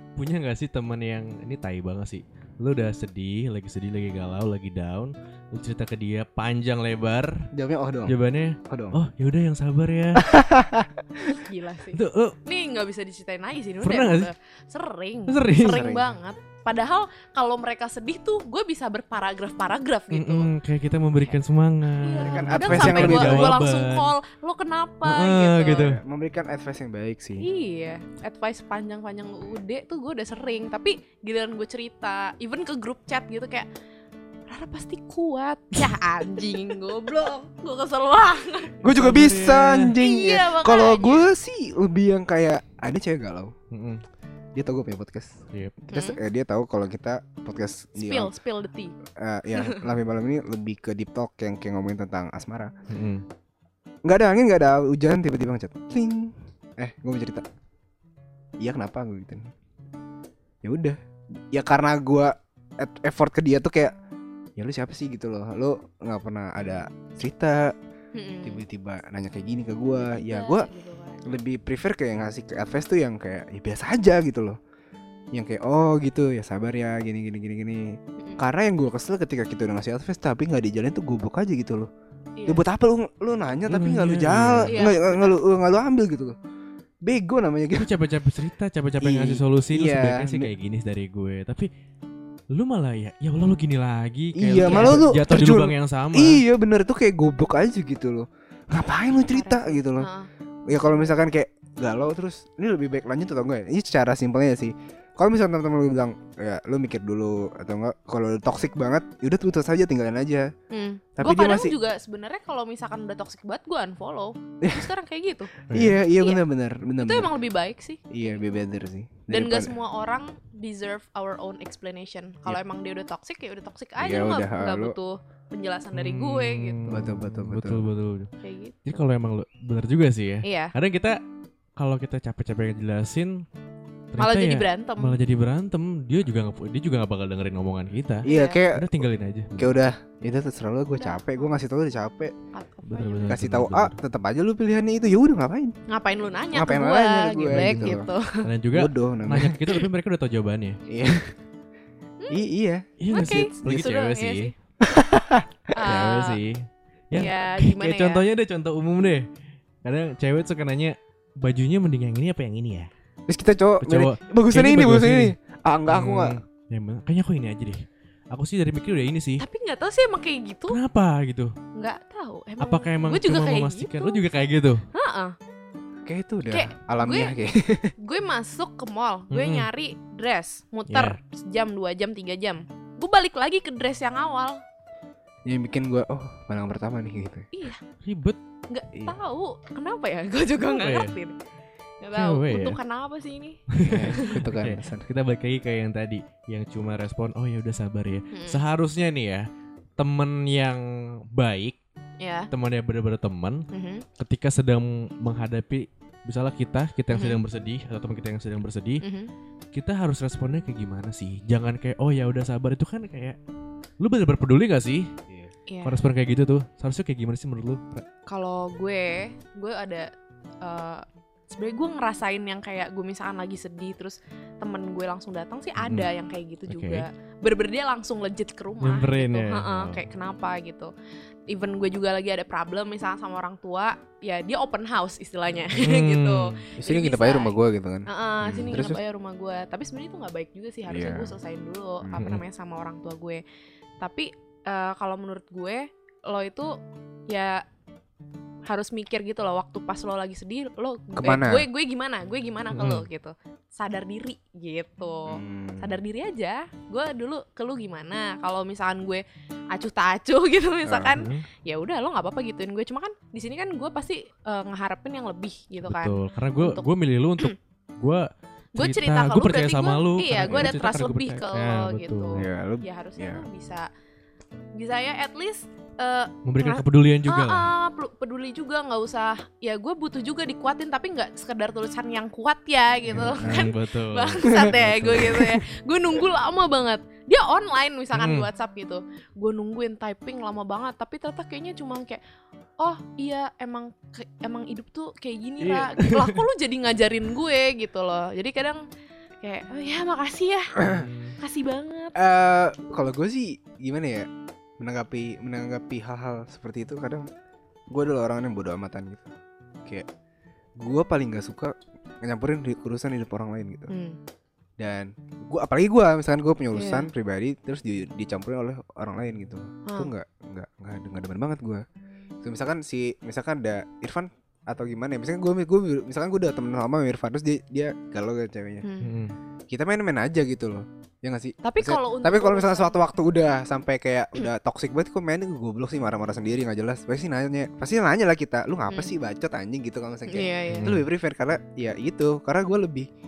punya nggak sih teman yang ini tai banget sih? Lu udah sedih, lagi sedih, lagi galau, lagi down, lu cerita ke dia panjang lebar. Jawabnya oh dong, Jawabannya, oh dong. "Oh, ya udah yang sabar ya." gila sih Itu "Oh, lu nih nggak bisa diceritain lagi sih ini Pernah nggak udah- sering sering. sering Sering. banget. Padahal kalau mereka sedih tuh gue bisa berparagraf-paragraf gitu. Mm-mm, kayak kita memberikan semangat. Iya, Kan kadang advice yang sampai lebih gua, jawaban. gua langsung call, lo kenapa Heeh, gitu. gitu. Memberikan advice yang baik sih. Iya, advice panjang-panjang UUD tuh gue udah sering. Tapi giliran gue cerita, even ke grup chat gitu kayak Rara pasti kuat Ya anjing goblok Gue kesel banget Gua juga Sabar ya. bisa anjing. Iya makanya Kalau gue sih lebih yang kayak ada cewek galau. Mm-mm. iya. Dia tau gue punya podcast. Yep. Terus Hmm. eh, dia tahu kalau kita podcast di Spill, spill the tea eh, ya lami malam ini lebih ke deep talk yang kayak ngomongin tentang asmara. Mm-mm. Nggak ada angin, nggak ada hujan, tiba-tiba ngechat. Ting. Eh, gue mau cerita. Iya kenapa gue gitu? Ya udah. Ya karena gue et- effort ke dia tuh kayak ya lu siapa sih gitu loh lu nggak pernah ada cerita Mm-mm. tiba-tiba nanya kayak gini ke gue ya Tiba-tiba gue Hmm. gitu kan. lebih prefer kayak ngasih ke advice tuh yang kayak ya biasa aja gitu loh yang kayak oh gitu ya sabar ya gini gini gini gini Mm-mm. karena yang gue kesel ketika kita udah ngasih advice tapi nggak dijalin tuh goblok aja gitu loh ya Iya. buat apa lu lu nanya Lu tapi nggak lu nanya, jal iya. nggak nggak- nggak lu nggak lu ambil gitu loh bego namanya gitu Lu capek-capek cerita, capek-capek Iya. ngasih solusi, lu Iya. sebaiknya sih kayak gini dari gue. Tapi lu malah ya, ya Allah lu gini lagi. Kayak Iya, malah lu jatuh di terjun. lubang yang sama. iya bener tuh kayak goblok aja gitu loh ngapain lu cerita gitu loh ya Heeh. kalau misalkan kayak galau terus ini lebih baik lanjut atau enggak ya? ini secara simpelnya sih kalau misalnya teman-teman lu bilang ya lu mikir dulu atau enggak kalau lu toxic banget yaudah putus aja tinggalin aja Hmm. Tapi gue dia kadang masih- juga sebenarnya kalau misalkan udah toxic banget gue unfollow. Terus sekarang kayak gitu. iya iya Iya. benar-benar benar Itu emang lebih baik sih. iya lebih better sih Dan Daripada- gak semua orang deserve our own explanation. Kalau emang dia udah toxic ya udah toxic aja Ya lu udah, nggak nggak lu- butuh penjelasan dari gue Hmm, gitu. Betul, betul, betul. betul, betul. Kayak gitu. Jadi kalau emang lu bener juga sih ya. Iya. Kadang kita kalau kita capek-capek ngejelasin ternyata Malah jadi ya, berantem. malah jadi berantem. Dia juga nggak pu- dia juga nggak bakal dengerin omongan kita. ya. iya kayak Udah tinggalin aja. kayak udah itu terserah lu gue Udah. capek gue ngasih tau udah capek Cut off Bener, aja. Iya, bener. kasih tahu benar. ah tetap aja lu pilihannya itu ya udah ngapain Ngapain lu nanya Ngapain ke lu gue nanya ke gue, Giblek, gitu. gitu. Dan juga bodoh namanya nanya ke kita tapi mereka udah tau jawabannya. iya Hmm? I- iya Iya nggak Oke. sih? Lagi Gitu cewek doang, iya sih. sih. Cewek Ah, sih. Ya, Ya, Kayak- gimana kayak ya? contohnya deh contoh umum deh kadang cewek suka nanya bajunya mending yang ini apa yang ini ya terus kita cowok Ke milih, cowok bagusan Kayaknya ini bagusan bagusan ini ah enggak aku enggak "Hmm, ya bener. kayaknya aku ini aja deh aku sih dari mikir udah ini sih Tapi nggak tahu sih emang kayak gitu. kenapa gitu Nggak tahu. Emang apakah emang gue juga cuma kayak memastikan gitu. lu juga kayak gitu Heeh. kayak itu udah Kayak alamiah kayak gue masuk ke mall, gue Mm-mm. nyari dress, muter sejam, dua jam, tiga jam. Gue balik lagi ke dress yang awal, yang bikin gue oh pandangan pertama nih gitu ribet nggak Iya. tahu kenapa ya, gue juga Kenapa nggak ya? ngerti. nih. Nggak tahu, Cewek ya? untuk kenapa sih ini? Iya, gitu kan Oke. pesan. kita balik lagi kayak yang tadi yang cuma respon oh ya udah sabar ya Mm, seharusnya nih ya temen yang baik ya. temen yang bener-bener temen Mhm. ketika sedang menghadapi misalnya kita kita yang Mhm. sedang bersedih atau teman kita yang sedang bersedih Mhm. kita harus responnya kayak gimana sih? Jangan kayak oh ya udah sabar itu kan kayak lu bener-bener peduli gak sih? Iya. Kalau respon kayak gitu tuh, seharusnya kayak gimana sih menurut lu? Kalau gue, gue ada eh, sebenarnya gue ngerasain yang kayak gue misalkan lagi sedih terus temen gue langsung datang sih ada yang kayak gitu Hmm. Oke. juga berber dia langsung legit ke rumah Nyamperin gitu. ya. Heeh, Oh. kayak kenapa gitu even gue juga lagi ada problem misalnya sama orang tua ya dia open house istilahnya gitu Di sini Jadi nginep bisa. aja rumah gue gitu kan. Heeh, Hmm, Ah, sini terus, nginep aja rumah gue. Tapi sebenarnya itu nggak baik juga sih. Harusnya Iya. hmm. gue selesain dulu apa Mhm. namanya sama orang tua gue. Tapi eh, kalau menurut gue lo itu ya harus mikir gitu loh waktu pas lo lagi sedih lo eh, Kemana? gue gue gimana gue gimana ke lo Mhm. gitu sadar diri gitu Hmm. sadar diri aja gue dulu ke lu gimana kalau misalkan gue acuh tak acuh gitu misalkan Ah. Hmm, ya udah lo nggak apa-apa gituin gue cuma kan di sini kan gue pasti eh, ngeharapin yang lebih gitu kan betul karena gue Untuk- gue milih lu untuk gue gue cerita gue ke lu percaya berarti sama gua- lu iya karena lu gue ada cerita trust karena gua lebih ke percaya. lo Nah, gitu betul. Ya, lu ya harusnya ya. lu bisa bisa ya at least eh, memberikan Nah, kepedulian juga ah, lah ah, pelu- peduli juga nggak usah ya gue butuh juga dikuatin tapi nggak sekedar tulisan yang kuat ya gitu Hmm, betul bangsat ya gue gitu ya gue nunggu lama banget dia online misalkan di Hmm. WhatsApp gitu gue nungguin typing lama banget tapi ternyata kayaknya cuma kayak oh iya emang ke- emang hidup tuh kayak gini Iya. lah lah kok lu jadi ngajarin gue gitu loh jadi kadang kayak oh ya makasih ya kasih banget Eh, kalau gue sih gimana ya menanggapi menanggapi hal-hal seperti itu kadang gue adalah orang yang bodoh amatan gitu. Kayak gue paling gak suka nyampurin di urusan hidup orang lain gitu. hmm. Dan gue apalagi gue misalkan gue Iya. punya urusan pribadi terus di- dicampurin oleh orang lain gitu. Itu Hmm. nggak nggak nggak nggak demen banget gue. So, misalkan si misalkan ada Irfan atau gimana ya misalkan gue gue misalkan gue udah temen lama sama Irfan terus dia dia galau kan ceweknya Hmm. Hmm. kita main-main aja gitu loh ya nggak sih tapi Maksudnya- kalau untuk tapi kalau misalnya urusan- suatu waktu udah sampai kayak udah toxic banget kok mainnya goblok sih marah-marah sendiri nggak jelas pasti nanya pasti nanya lah kita lu ngapa Hmm. sih bacot anjing gitu kalau misalnya kayak iya iya itu lebih prefer karena ya itu karena gue lebih